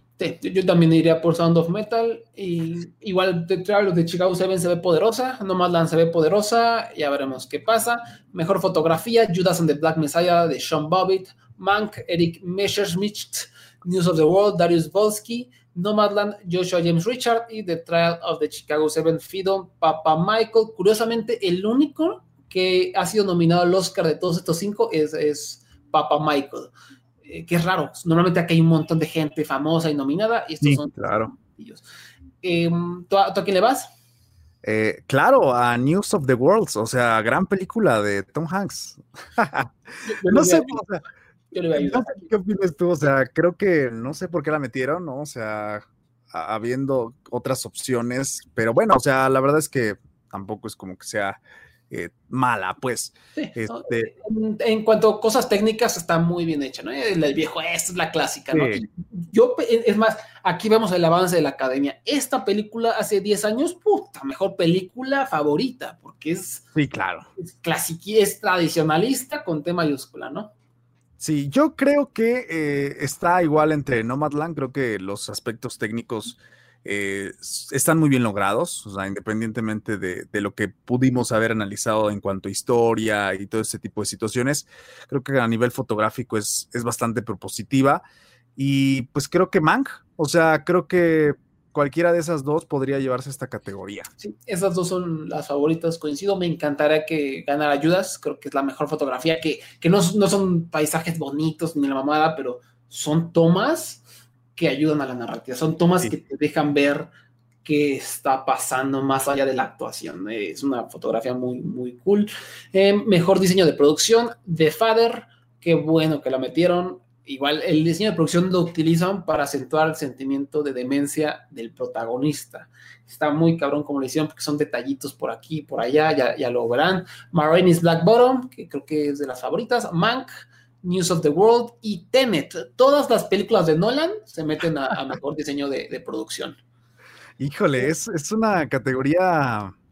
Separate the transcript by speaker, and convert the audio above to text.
Speaker 1: Sí, yo también iría por Sound of Metal. Y igual de los de Chicago 7 se ve poderosa, Nomadland se ve poderosa, ya veremos qué pasa. Mejor fotografía, Judas and the Black Messiah de Sean Bobbitt, Mank, Eric Messerschmidt, News of the World, Darius Volsky, Nomadland, Joshua James Richard y The Trial of the Chicago 7, Fido, Papa Michael. Curiosamente, el único que ha sido nominado al Oscar de todos estos cinco es, Papa Michael, eh, que es raro. Normalmente aquí hay un montón de gente famosa y nominada, y estos son
Speaker 2: claro.
Speaker 1: ellos. Em, ¿tú, a quién le vas?
Speaker 2: Eh, claro, a News of the Worlds, o sea, gran película de Tom Hanks. no sé, qué opinas tú, o sea, creo que no sé por qué la metieron, ¿no? O sea, habiendo otras opciones, pero bueno, o sea, la verdad es que tampoco es como que sea eh, mala, pues. Este
Speaker 1: en, cuanto a cosas técnicas, está muy bien hecha, ¿no? El, viejo, esta es la clásica, ¿no? Yo, es más, aquí vemos el avance de la academia. Esta película hace 10 años, puta, mejor película favorita, porque es.
Speaker 2: Sí, claro.
Speaker 1: Es es tradicionalista con T mayúscula, ¿no?
Speaker 2: Sí, yo creo que eh, está igual entre Nomadland, creo que los aspectos técnicos eh, están muy bien logrados, independientemente de, lo que pudimos haber analizado en cuanto a historia y todo ese tipo de situaciones, creo que a nivel fotográfico es, es bastante propositiva y pues creo que Mank, o sea, creo que cualquiera de esas dos podría llevarse esta categoría.
Speaker 1: Sí, esas dos son las favoritas, coincido, me encantaría que ganara ayudas, creo que es la mejor fotografía, que, que no, no son paisajes bonitos ni la mamada, pero son tomas que ayudan a la narrativa, son tomas que te dejan ver qué está pasando más allá de la actuación. Es una fotografía muy, muy cool. Eh, mejor diseño de producción, The Father, qué bueno que la metieron. Igual el diseño de producción lo utilizan para acentuar el sentimiento de demencia del protagonista. Está muy cabrón como lo hicieron porque son detallitos por aquí, por allá, ya, ya lo verán. Marines Black Bottom, que creo que es de las favoritas. Mank, News of the World y Tenet. Todas las películas de Nolan se meten a, mejor diseño de, producción.
Speaker 2: Híjole, es, es, una categoría